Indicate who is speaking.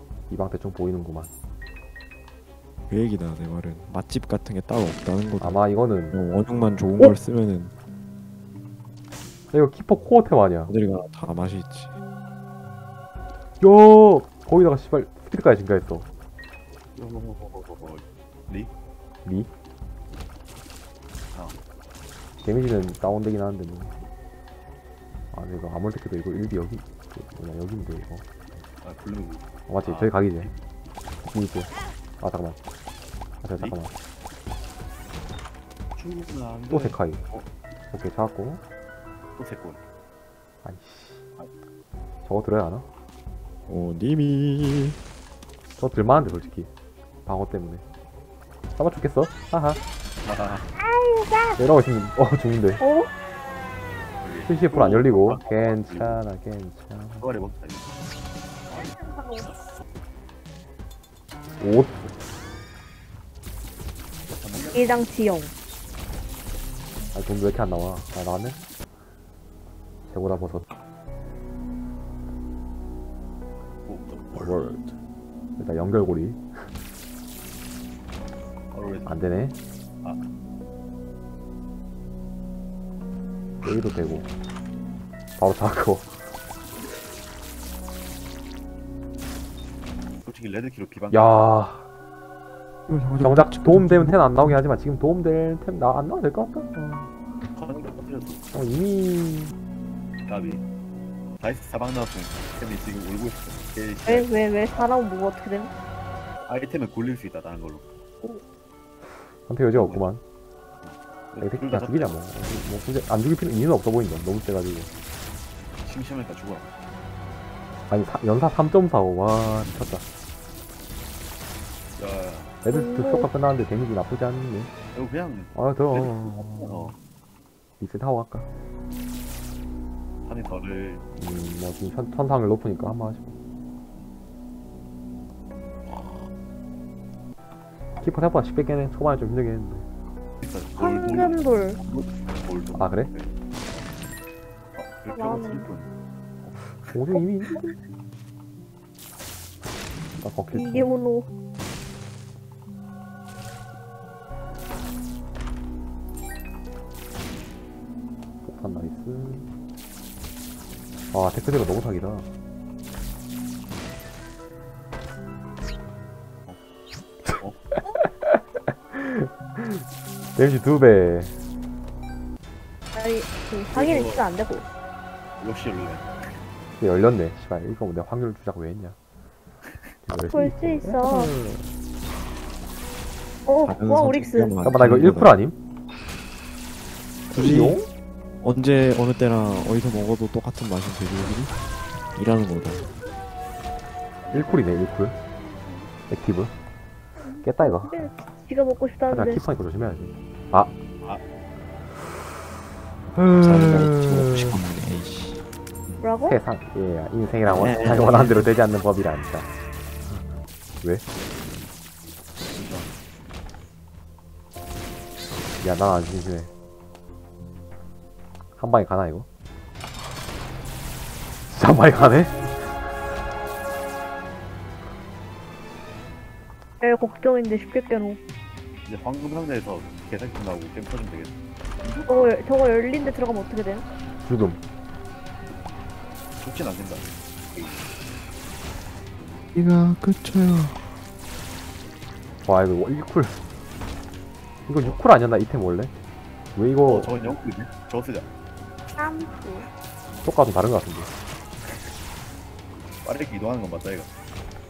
Speaker 1: 이방 대충 보이는구만
Speaker 2: 그 얘기다 내 말은 맛집 같은 게 따로 없다는 거다
Speaker 1: 아마 이거는
Speaker 2: 어, 원육만 좋은
Speaker 1: 어?
Speaker 2: 걸 쓰면은
Speaker 1: 이거 키퍼 코어템 아니야
Speaker 2: 다 맛이 있지
Speaker 1: 요 거기다가 씨발 스피드까지 증가했어
Speaker 3: 리?
Speaker 1: 리?
Speaker 3: 아.
Speaker 1: 데미지는 다운되긴 하는데 뭐. 아 근데 이거 아무래도 이거 1비 여기 그 뭐냐 여기인데 이거.
Speaker 3: 아 블루
Speaker 1: 어, 맞지.
Speaker 3: 아.
Speaker 1: 저기 가기지. 보이지 아 잠깐만. 아 자,
Speaker 3: 리?
Speaker 1: 잠깐만. 안또
Speaker 3: 돼.
Speaker 1: 세카이.
Speaker 3: 어?
Speaker 1: 오케이 잡았고.
Speaker 3: 또 세골
Speaker 1: 아이씨. 저거 들어야 하나?
Speaker 2: 어 님이.
Speaker 1: 저 들만한데 솔직히. 방어 때문에. 잡아 죽겠어? 하하.
Speaker 3: 아
Speaker 1: 이러고 있으면 어 죽는데.
Speaker 4: 어?
Speaker 1: 70%안 열리고 괜찮아 괜찮아
Speaker 3: 소가리 먹자
Speaker 1: 옷
Speaker 4: 일장 지형.
Speaker 1: 아, 돈 왜 이렇게 안 나와? 아, 나왔네? 재고다 버섯. 월드. 일단 연결고리. 안 되네.
Speaker 3: 아.
Speaker 1: 여기도 되고. 바로 잡고.
Speaker 3: 솔직히 레드키로 비방
Speaker 1: 야 정작 도움되는 템안 나오긴 하지만 지금 도움될 템 나 안 나와도 될 것 같다. 어, 이미
Speaker 3: 가비 다이스 사방 나왔으면 템이 지금 울고 있어
Speaker 4: 왜 왜 왜 사람 뭐 어떻게 됨?
Speaker 3: 아이템을 굴릴 수 있다 다른 걸로
Speaker 1: 선택 여지가 없구만. 이 새끼 그냥 죽이자 뭐. 뭐 굳이 안 죽일 필요 이유는 없어 보인다. 너무 세가지고.
Speaker 3: 심심하니까 죽어라
Speaker 1: 아니 사, 연사 3.45. 와 미쳤다.
Speaker 3: 야
Speaker 4: 오.
Speaker 1: 쇼가 끝나는데 데미지 나쁘지 않네.
Speaker 3: 이거 그냥
Speaker 1: 아 들어.
Speaker 3: 어
Speaker 1: 리셋하고 갈까?
Speaker 3: 한이 덜을
Speaker 1: 음뭐 지금 천, 천상을 높으니까 한번 하죠. 키퍼 생각보다 쉽게 깨네. 초반에 좀 힘들게 했는데.
Speaker 4: 황금돌.
Speaker 1: 아 그래?
Speaker 3: 슬픈
Speaker 1: 오중 이미 있는데? 나 거길
Speaker 4: 이게 뭐노?
Speaker 1: 폭탄 나이스. 아 테크대가 너무 사기다. 데미지 두 배.
Speaker 4: 아니 그 확인이 진짜 안 되고.
Speaker 3: 역시 열리네
Speaker 1: 열렸네. 씨발 이거 뭐 내가 확률 주자고 왜 했냐?
Speaker 4: 볼 수 있어. 어,
Speaker 2: 다른
Speaker 4: 와 오릭스.
Speaker 1: 잠깐만 나 이거
Speaker 2: 그런
Speaker 1: 1%
Speaker 2: 거다.
Speaker 1: 아님?
Speaker 2: 굳이
Speaker 1: 용?
Speaker 2: 언제 어느 때나 어디서 먹어도 똑같은 맛인 돼지고기를 이라는 거다
Speaker 1: 1쿨이네 1쿨. 액티브. 깼다 이거.
Speaker 4: 지가 먹고 싶다는데.
Speaker 1: 키퍼니까 조심해야지. 아.
Speaker 3: 아.
Speaker 1: 음...
Speaker 4: 뭐라고?
Speaker 1: 세상 예 인생이란 원,
Speaker 2: 네.
Speaker 1: 자기 원하는 대로 되지 않는 법이란다. 왜? 야, 난안 심심해. 한 방에 가나, 이거? 진짜 한 방에 가네?
Speaker 4: 에 걱정인데 쉽게 깨노.
Speaker 3: 이제 황금 상자에서 개사기 나오고 게임 터지면 되겠다
Speaker 4: 저거 열- 저거 열린 데 들어가면 어떻게 됨?
Speaker 1: 죽음.
Speaker 3: 좋진 않겠다
Speaker 2: 이가 끝쳐요
Speaker 1: 와, 이거 1쿨. 이거 6쿨 아니었나, 이템 원래? 왜 이거,
Speaker 3: 어 저건 영쿨이네 저거 쓰자.
Speaker 1: 효과가 좀 다른 것 같은데.
Speaker 3: 빠르게 이동하는 건 맞다 이거